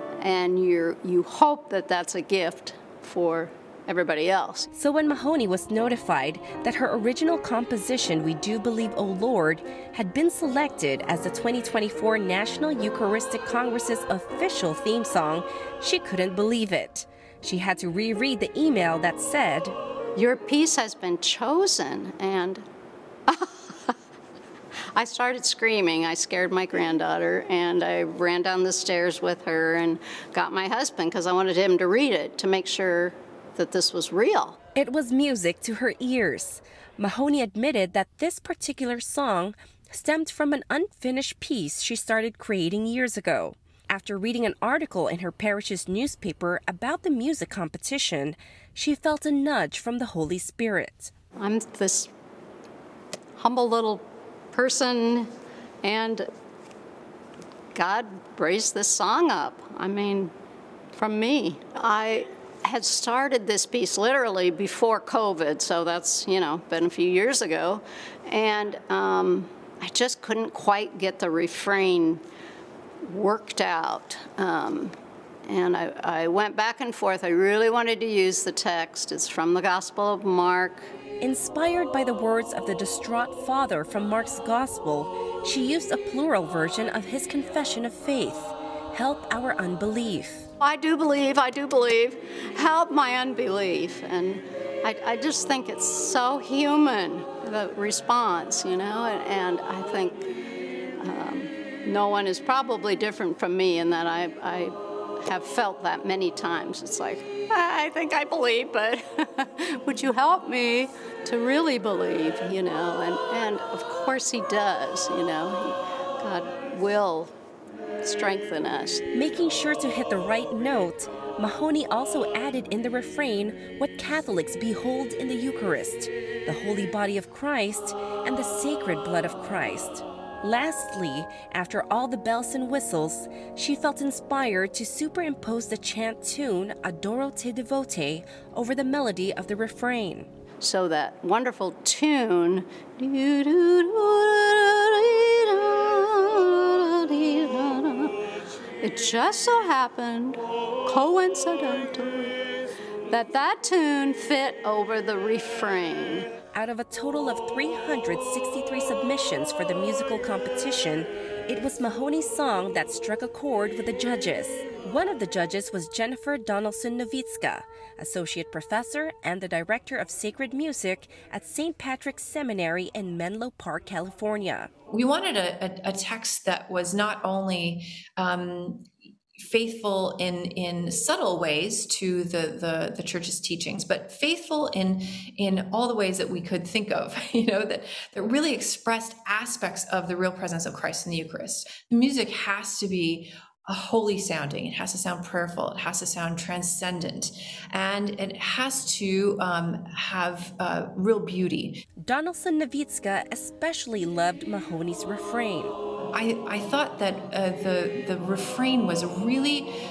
and you you hope that that's a gift for everybody else. So when Mahoney was notified that her original composition, We Do Believe, O Lord, had been selected as the 2024 National Eucharistic Congress's official theme song, she couldn't believe it. She had to reread the email that said, Your piece has been chosen, and I started screaming. I scared my granddaughter, and I ran down the stairs with her and got my husband because I wanted him to read it to make sure that this was real. It was music to her ears. Mahoney admitted that this particular song stemmed from an unfinished piece she started creating years ago. After reading an article in her parish's newspaper about the music competition, she felt a nudge from the Holy Spirit. I'm this humble little person, and God raised this song up. I mean, from me. I had started this piece literally before COVID, so that's, you know, been a few years ago. And um, I just couldn't quite get the refrain worked out. Um, and I, I went back and forth. I really wanted to use the text. It's from the Gospel of Mark. Inspired by the words of the distraught father from Mark's Gospel, she used a plural version of his confession of faith Help our unbelief. I do believe, I do believe. Help my unbelief. And I, I just think it's so human, the response, you know, and, and I think um, no one is probably different from me in that I, I have felt that many times. It's like, I think I believe, but would you help me to really believe, you know? And, and of course he does, you know. God will strengthen us. Making sure to hit the right note, Mahoney also added in the refrain what Catholics behold in the Eucharist the holy body of Christ and the sacred blood of Christ. Lastly, after all the bells and whistles, she felt inspired to superimpose the chant tune Adoro te devote over the melody of the refrain. So that wonderful tune, it just so happened, coincidentally, that that tune fit over the refrain. Out of a total of 363 submissions for the musical competition, it was Mahoney's song that struck a chord with the judges. One of the judges was Jennifer Donelson Nowicka, associate professor and the director of sacred music at St. Patrick's Seminary in Menlo Park, California. We wanted a, a, a text that was not only um, faithful in in subtle ways to the, the the church's teachings but faithful in in all the ways that we could think of you know that that really expressed aspects of the real presence of christ in the eucharist. The music has to be a holy sounding. It has to sound prayerful. It has to sound transcendent. And it has to um, have uh, real beauty. Donelson Nowicka especially loved mahoney's refrain I, I thought that uh, the the refrain was really